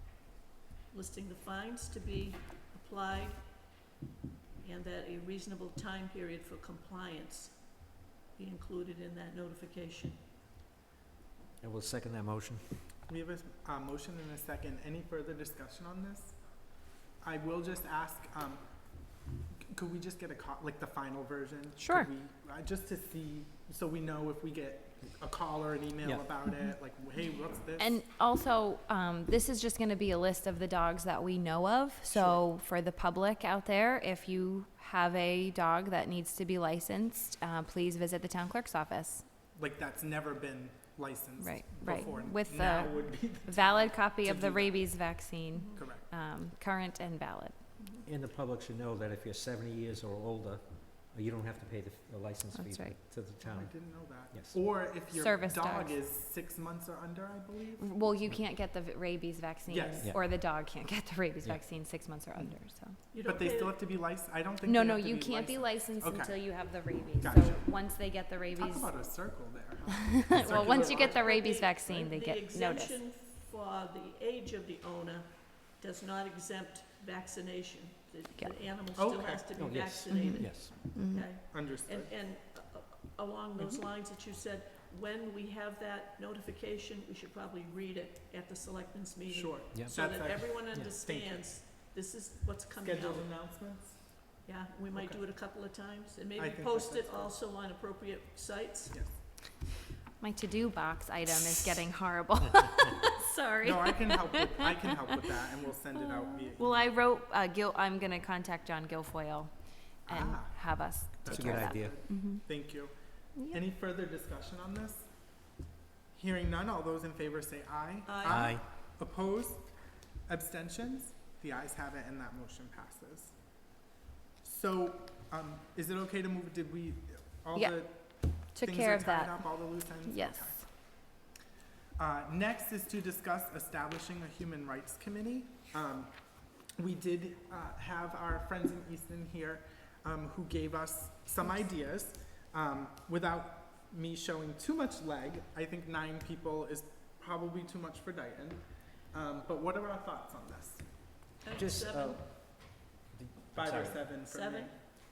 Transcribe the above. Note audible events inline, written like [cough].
listing the fines to be applied, and that a reasonable time period for compliance be included in that notification. I will second that motion. We have a, s- a motion and a second. Any further discussion on this? I will just ask, um, c- could we just get a co- like the final version? Could Sure. we- uh, Just to see, so we know if we get a call or an email Yeah. about it, like, hey, what's this? Mm-hmm. And also, um, this is just going to be a list of the dogs that we know of. So for the public out there, if you have a dog that needs to be licensed, uh, please visit the town clerk's office. Like, that's never been licensed Right, right. before. With uh, Now the would be the Valid copy To of do the that. rabies vaccine, correct. um, current and valid. And the public should know that if you're 70 years or older, uh, you don't have to pay the the license fee That's to right. to the Oh, I town. didn't know that. Yes. Or if your Service dog dogs. is six months or under, I believe. Well, you can't get the v- rabies vaccine, Yes. Yeah. or the dog can't get the rabies Yeah. vaccine six months or under, so. You don't But they pay- still have to be licensed. I don't think No, they no, have to you be can't be licensed. licensed Okay. until you have the rabies. So Gotcha. once they get the rabies, Talk about a circle there. huh? [laughs] well, Circular once you logic. get the rabies But vaccine, they the get notice. exemption for the age of the owner does not exempt vaccination. The, Yeah. the animal still Okay. Mm-hmm. has to be Oh, yes. vaccinated, Yes. Mhm. okay? Understood. And, and uh, uh, along those Mm-hmm. lines that you said, when we have that notification, we should probably read it at the selectmen's meeting. Sure. Yep. So That's that ac- everyone you. understands, this is what's coming out. Scheduled announcements? Yeah, we might Okay. do it a couple of times, and I maybe think that post it that's fine. also on appropriate sites. Yes. My to-do box item is [laughs] getting horrible. [laughs] Sorry. Oh. No, I can help [laughs] with, I can help with that and we'll send it out via. Well, I wrote, uh, Gil, I'm gonna contact John Guilfoyle and Ah. have us That's a take good care of that. idea. Mhm. Thank you. Yeah. Any further discussion on this? Hearing none, all those in favor say aye. Aye. Um, Opposed? Abstentions? The ayes have it and that motion passes. So, um, is it okay to move, did we, all Yeah. the Took things care are of tied that, up, all the loose ends? yes. Okay. Uh, next is to discuss establishing a human rights committee. Um, we did, uh, have our friends in Easton here, um, who gave us some ideas. Um, without me showing too much leg, I think nine people is probably too much for Dayton. Um, but what are our thoughts on this? Item Just, uh, seven, the- I'm Five or sorry. seven for me? Seven?